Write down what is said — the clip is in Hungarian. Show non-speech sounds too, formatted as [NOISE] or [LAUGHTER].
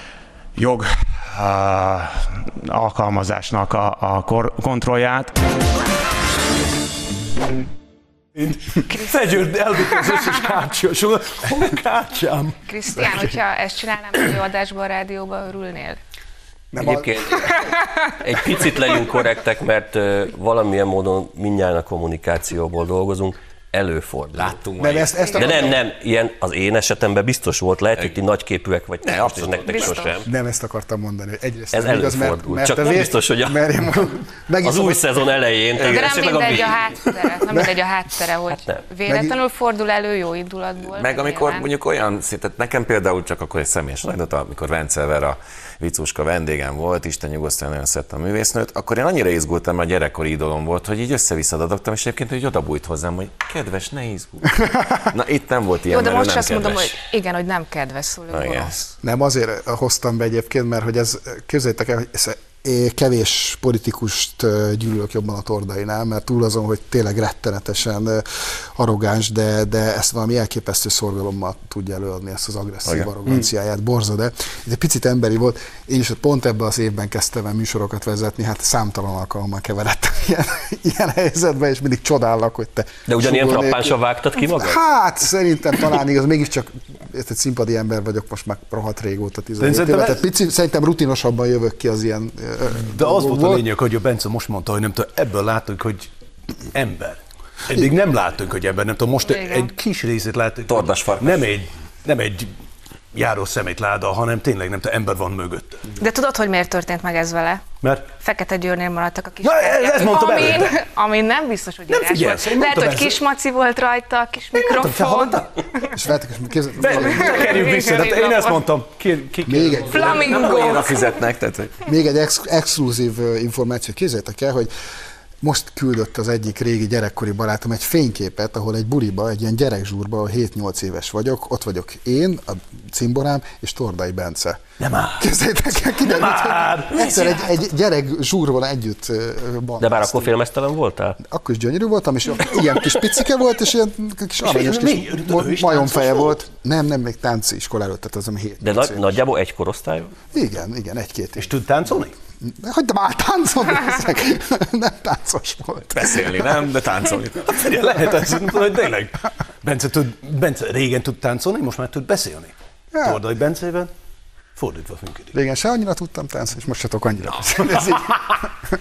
jog alkalmazásnak a, a kor, kontrollját. Fegyőr, elvitt az összes kártya, és hol a kártyám? Krisztián, hogyha ezt csinálnám az adásban, a rádióban, örülnél? Nem Egyébként egy picit legyünk korrektek, mert valamilyen módon mindjárt a kommunikációból dolgozunk, előfordul. Láttunk már ezt, ezt De nem, nem, ilyen az én esetemben biztos volt, lehet, hogy ti nagyképűek vagy, Ne, és abszolút. nektek Biztos. sosem. nem ezt akartam mondani. hogy Egyrészt Ez nem igaz, előfordul. Csak a nem biztos, hogy a- mert én Az új szezon elején. De nem a mindegy a háttere, nem [LAUGHS] mindegy a háttere, hogy nem. véletlenül fordul elő jó indulatból. Meg amikor mondjuk olyan szintet, nekem például csak akkor egy személyes amikor Vence Vera Vicuska vendégem volt, Isten nyugosztalja, nagyon szerettem a művésznőt, akkor én annyira izgultam, mert gyerekkori idolom volt, hogy így össze-vissza dadogtam, és egyébként hogy odabújt hozzám, hogy kedves, ne izgulj. Na itt nem volt ilyen, Jó, de most nem azt mondom, kedves. hogy igen, hogy nem kedves szóló, Na, igen. Nem, azért hoztam be egyébként, mert hogy ez, képzeljétek el, hogy ez, én kevés politikust gyűlölök jobban a tordainál, mert túl azon, hogy tényleg rettenetesen arrogáns, de, de ezt valami elképesztő szorgalommal tudja előadni, ezt az agresszív Igen. arroganciáját, borza, de ez egy picit emberi volt. Én is pont ebben az évben kezdtem el műsorokat vezetni, hát számtalan alkalommal keveredtem [LAUGHS] ilyen, ilyen helyzetbe, és mindig csodálok, hogy te De ugyanilyen frappánsan vágtad ki magad? Hát szerintem talán igaz, mégiscsak egy színpadi ember vagyok most már rohadt régóta, 17 éve, szerintem tehát pici, szerintem rutinosabban jövök ki az ilyen De az volt a lényeg, hogy a Bence most mondta, hogy nem tudom, ebből látunk, hogy ember. Eddig nem láttunk, hogy ember, nem tudom, most Igen. egy kis részét látunk. hogy Tordas farkas. Nem egy, nem egy járó szemétláda, hanem tényleg nem tudom, ember van mögött. De tudod, hogy miért történt meg ez vele? Mert Fekete Győrnél maradtak a kis Na, kártyák, ezt mondtam amin, előtte. amin nem biztos, hogy Nem írás figyelsz, volt. én Lehet, hogy kis maci volt rajta, a kis Te mikrofon. És vettek, és képzel, tekerjük vissza, de én ezt mondtam. Ki, ki, még egy, Flamingo. Annyira fizetnek, tehát hogy még egy ex- exkluzív információ, képzeljétek el, hogy most küldött az egyik régi gyerekkori barátom egy fényképet, ahol egy buriba, egy ilyen gyerekzsúrba, ahol 7-8 éves vagyok, ott vagyok én, a cimborám és Tordai Bence. Nem már. Képzeljétek el, kiderült, hogy egyszer egy, egy gyerek zsúrban együtt bandáztunk. De bár akkor filmesztelen voltál? Akkor is gyönyörű voltam, és ilyen kis picike volt, és ilyen kis aranyos kis majomfeje volt. Nem, nem, még tánci iskoláról, tehát az, ami 7 De nagy, nagyjából egy korosztály? Igen, igen, egy-két. És tud táncolni? Hogy már táncolni, [LAUGHS] nem táncos volt. Beszélni nem, de táncolni. [LAUGHS] Figyelj, lehet ez, hogy tényleg. Bence, tud, Bence régen tud táncolni, most már tud beszélni. Ja. Tordai Bencével fordítva működik. Régen se annyira tudtam táncolni, és most se tudok annyira.